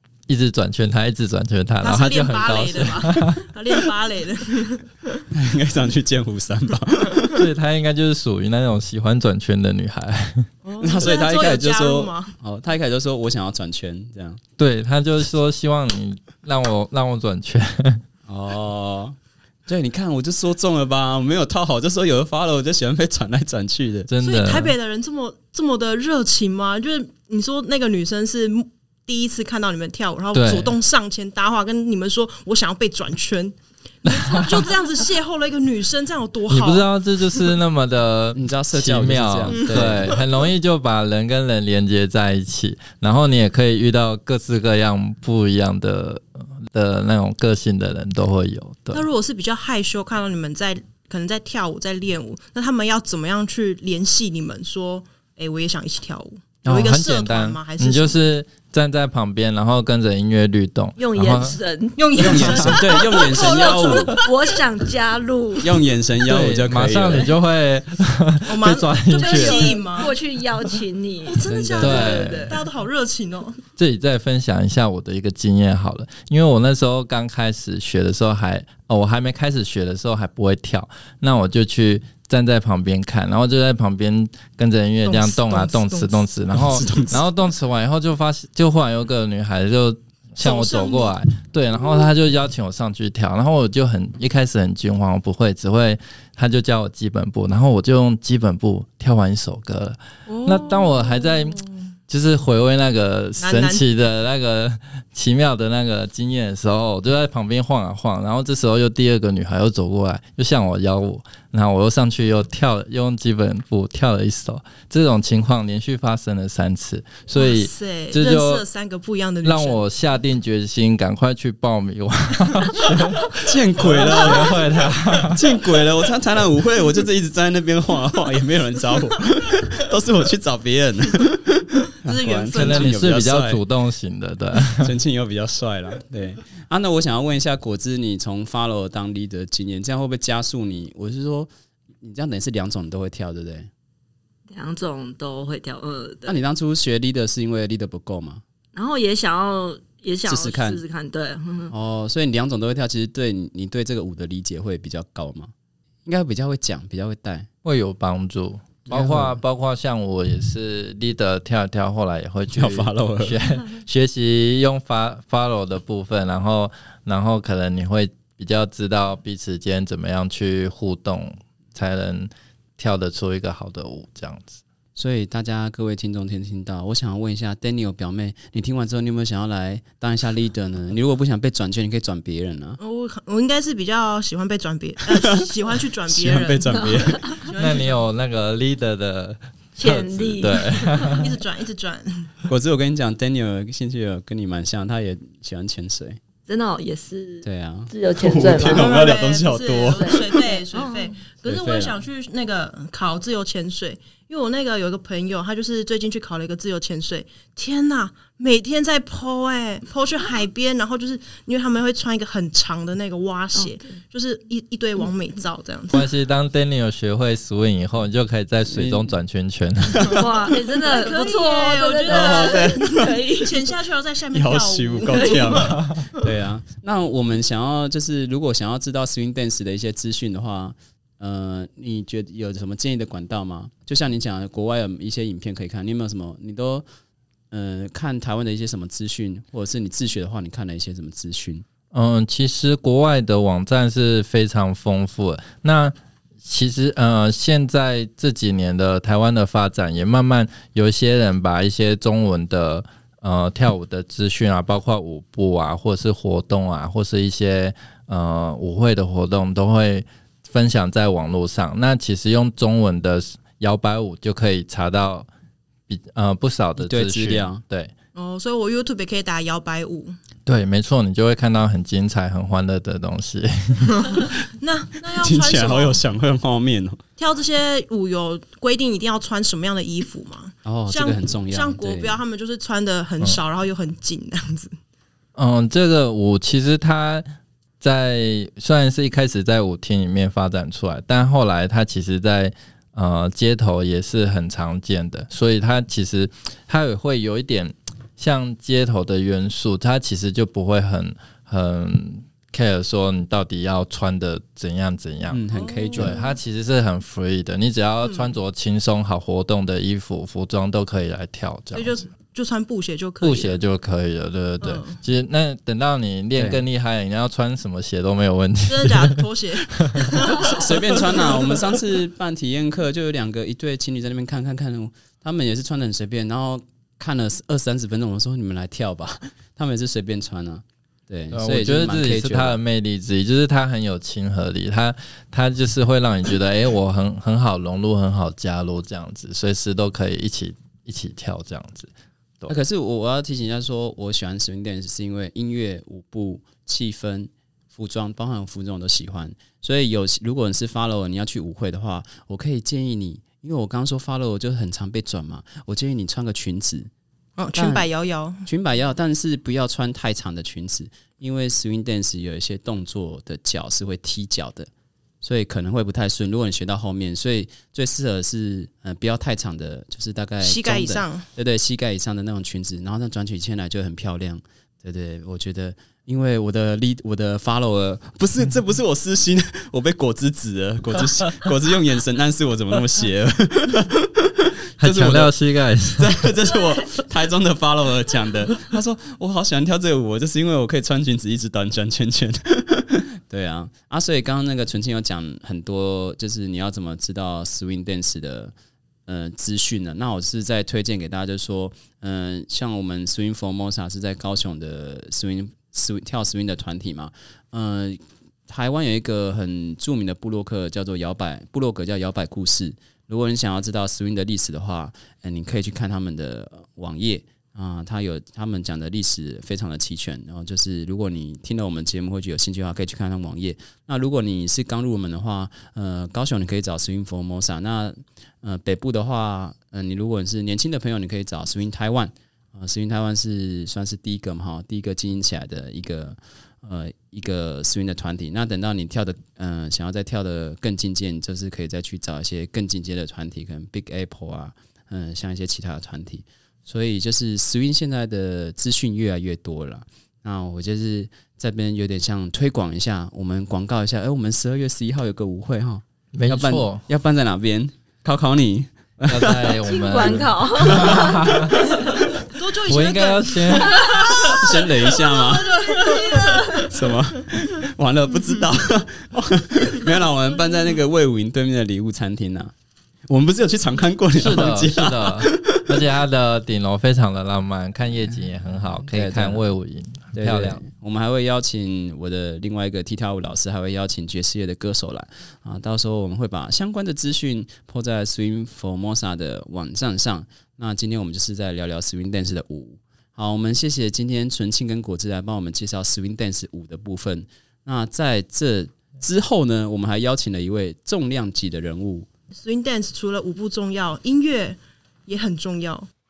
一直转圈她，一直转圈她，然后他她是就练很芭高蕾兴的， 吧？他练芭蕾的，应该上去剑湖山 吧？所以她应该就是属于那种喜欢转圈的女孩，那所以他一开始就那最后有加说入吗，哦，他一开始就说我想要转圈这样。对，她就是说希望你让我让我转圈，哦，对，你看我就说中了吧，我没有套好，就说有人发了，我就喜欢被转来转去的。真所以的，台北的人这么这么的热情吗？就是你说那个女生是第一次看到你们跳舞，然后对主动上前搭话，跟你们说我想要被转圈，你们就这样子邂逅了一个女生，这样有多你不好知？道这就是那 么的你知道社奇交就是这妙样，，嗯对，很容易就把人跟人连接在一起，然后你也可以遇到各式各样不一样的的那种个性的人都会有，对那，如果是比较害羞，看到你们在可能在跳舞、在练舞，那他们要怎么样去联系你们？说，哎、我也想一起跳舞，有一个哦很社简团单吗？还，是你就什是站在旁边，然后跟着音乐律动，用然眼后神么用眼用神眼神对，用眼 神邀露我，出我想加入，用眼神邀我对，就马可以上你了。就会我们被抓进就去被就是吸引吗过？去邀请你哦，真的假对的？大家都好热情哦！这里再分享一下我的一个经验好了，因为我那时候刚开始学的时候还，哦，我还没开始学的时候还不会跳，那我就去站在旁边看，然后就在旁边跟着音乐这样动啊动动词词动词，然后然后动词完以后就发现，就忽然有个女孩就向我走过来，对，然后她就邀请我上去跳，然后我就很一开始很惊慌，我不会，只会，她就教我基本步，然后我就用基本步跳完一首歌了。那当我还在就是回味那个神奇的那个奇妙的那个经验的时候，我就在旁边晃啊晃，然后这时候又第二个女孩又走过来，又向我邀我，然后我又上去又跳了，又用基本步跳了一首。这种情况连续发生了三次，所哇以塞这就认识了三个不一样的女生，让我下定决心赶快去报名，我见鬼了，学会它。见鬼了！我参展览舞会，我就是一直站在那边晃啊晃，也没有人找我， 都是我去找别 人。这是可缘可分能能你你是是比比较较主主动型的，对。陈庆又比较帅啦，对啊。那我想要问一下果汁，你从 follow 当 leader 的经验，这样会不会加速你？我是说，你这样等于是两种你都会跳，对不对？两种都会跳，呃，那对你当初学 leader 是因为 leader 不够吗？然后也想要也想要试试看试试看，对， 嗯哦，所以你两种都会跳，其实对你你对这个舞的理解会比较高吗？应该比较会讲，比较会带。会有帮助。包括包括像我也是 leader 跳一跳，后来也会去要 follow 了学 学习用 fo- follow 的部分，然后然后可能你会比较知道彼此间怎么样去互动，才能跳得出一个好的舞这样子。所以大家各位听众听听到，我想要问一下 Daniel 表妹，你听完之后，你有没有想要来当一下 leader 呢？你如果不想被转圈，你可以转别人 啊。呃我我应该是比较喜欢被转别， 呃，喜欢去转别人，转别人，那你有那个 leader 的特潜质力对， 一直转一直转。果 汁，我跟你讲，Daniel 兴趣有跟你蛮像，他也喜欢潜水。真的哦也是对啊，自由潜水天哪我们嘛，要聊东西好多对对对水费水费。可是水费我也啦想去那个考自由潜水，因为我那个有一个朋友，他就是最近去考了一个自由潜水。天哪，每天在剖哎剖去海边，然后就是因为他们会穿一个很长的那个蛙鞋，哦就是一一堆完美照这 样子。关系当 Daniel 学会 swing 以后，你就可以在水中转圈圈。哇，哎，真的可以不错哦，耶我对觉不得对可以。潜下去然后在下面跳舞，够跳啊！ 对啊，那我们想要就是，如果想要知道 swing dance 的一些资讯的话，呃，你觉得有什么建议的管道吗？就像你讲的，国外有一些影片可以看，你有没有什么？你都呃看台湾的一些什么资讯，或者是你自学的话，你看了一些什么资讯？嗯，其实国外的网站是非常丰富的。那其实呃，现在这几年的台湾的发展，也慢慢有一些人把一些中文的呃跳舞的资讯啊，包括舞步啊，或是活动啊，或是一些呃舞会的活动，都会分享在网络上。那其实用中文的摇摆舞就可以查到比呃不少的一堆资资讯料，对。哦，所以我 YouTube 也可以打摇摆舞。对，没错，你就会看到很精彩、很欢乐的东西。那那要穿什么？想象画面哦。跳这些舞有规定一定要穿什么样的衣服吗？哦，这像个很重要。像国对标，他们就是穿的很少，然后又很紧这样子。嗯，这个舞其实它在虽然是一开始在舞厅里面发展出来，但后来它其实在呃街头也是很常见的，所以它其实它也会有一点像街头的元素，它其实就不会很很 care 说你到底要穿的怎样怎样。嗯，很 K 对，准，它其实是很 free 的，你只要嗯穿着轻松、好活动的衣服、服装都可以来跳，这所以样就子就穿布鞋就可以了。布 鞋就可以了，对对对。嗯其实那等到你练更厉害，你要穿什么鞋都没有问题。真的假的？拖鞋随便穿啊啦、我们上次办体验课，就有两个一对情侣在那边看看看，他们也是穿的很随便，然后看了二三十分钟，我说你们来跳吧， 他们也是随便穿啊。对，呃所我以觉得这也己是它的魅力之一，就是它很有亲和力，它它就是会让你觉得，哎、我很很好融入，很好加入这样子，随时都可以一起一起跳这样子。啊可是我我要提醒一下说，我喜欢 swing dance 是因为音乐、舞步、气氛、服装，包含服装我都喜欢。所以有如果你是 follow，你要去舞会的话，我可以建议你，因为我刚刚说 follow 就很常被转嘛，我建议你穿个裙子，哦，裙摆摇摇，裙摆要，但是不要穿太长的裙子，因为 swing dance 有一些动作的脚是会踢脚的，所以可能会不太顺。如果你学到后面，所以最适合是呃不要太长的，就是大概膝盖以中等上，对对，膝盖以上的那种裙子，然后那转起圈来就很漂亮。对对，我觉得，因为我的 lead 我的 follower 不是，这不是我私心， 我被果汁指了，果汁果汁用眼神暗示我怎么那么邪恶，还这是我强的调膝盖，这这是我台中的 follower 讲的，他说我好喜欢跳这个舞哦，就是因为我可以穿裙子一直短转圈圈。 对啊，啊，所以刚刚那个纯青有讲很多，就是你要怎么知道 swing dance 的呃资讯呢？那我是在推荐给大家，就是说，嗯、像我们 swing formosa 是在高雄的 swing swing 跳 swing 的团体嘛，嗯、台湾有一个很著名的部落客叫做摇摆部落格，叫摇摆故事。如果你想要知道 swing 的历史的话，嗯，你可以去看他们的网页啊，他有他们讲的历史非常的齐全。然后就是，如果你听了我们节目会觉得有兴趣的话，可以去看他们网页。那如果你是刚入门的话，呃，高雄你可以找 Swing Formosa，那呃北部的话，嗯、你如果你是年轻的朋友，你可以找 Swing Taiwan。啊，Swing Taiwan 是算是第一个嘛哈，第一个经营起来的一个呃一个 Swing 的团体。那等到你跳的嗯、呃想要再跳的更进阶，你就是可以再去找一些更进阶的团体，可能 Big Apple 啊，嗯，像一些其他的团体，所以就是 Swing 现在的资讯越来越多了啦。那我就是这边有点像推广一下，我们广告一下，哎、我们十二月十一号有个舞会哈，没 要办错，要办在哪边？考考你，要在我尽管们，考，多久以我前应的该要梗？先先忍一下吗？什么？完了，不知道。没有啦，我们办在那个魏武营对面的礼物餐厅呐。我们不是有去常看过你是忘的，记是了的，而且它的顶楼非常的浪漫，看夜景也很好，可对嗯以对看魏武营，很对漂。对亮。对我们还会邀请我的另外一个踢踏舞老师，还会邀请爵士乐的歌手来啊。到时候我们会把相关的资讯抛在 Swing Formosa 的网站上。那今天我们就是在聊聊 Swing Dance 的舞。好，我们谢谢今天纯庆跟果汁来帮我们介绍 Swing Dance 舞的部分。那在这之后呢，我们还邀请了一位重量级的人物， swing dance 除了舞步重要，音乐也很重要。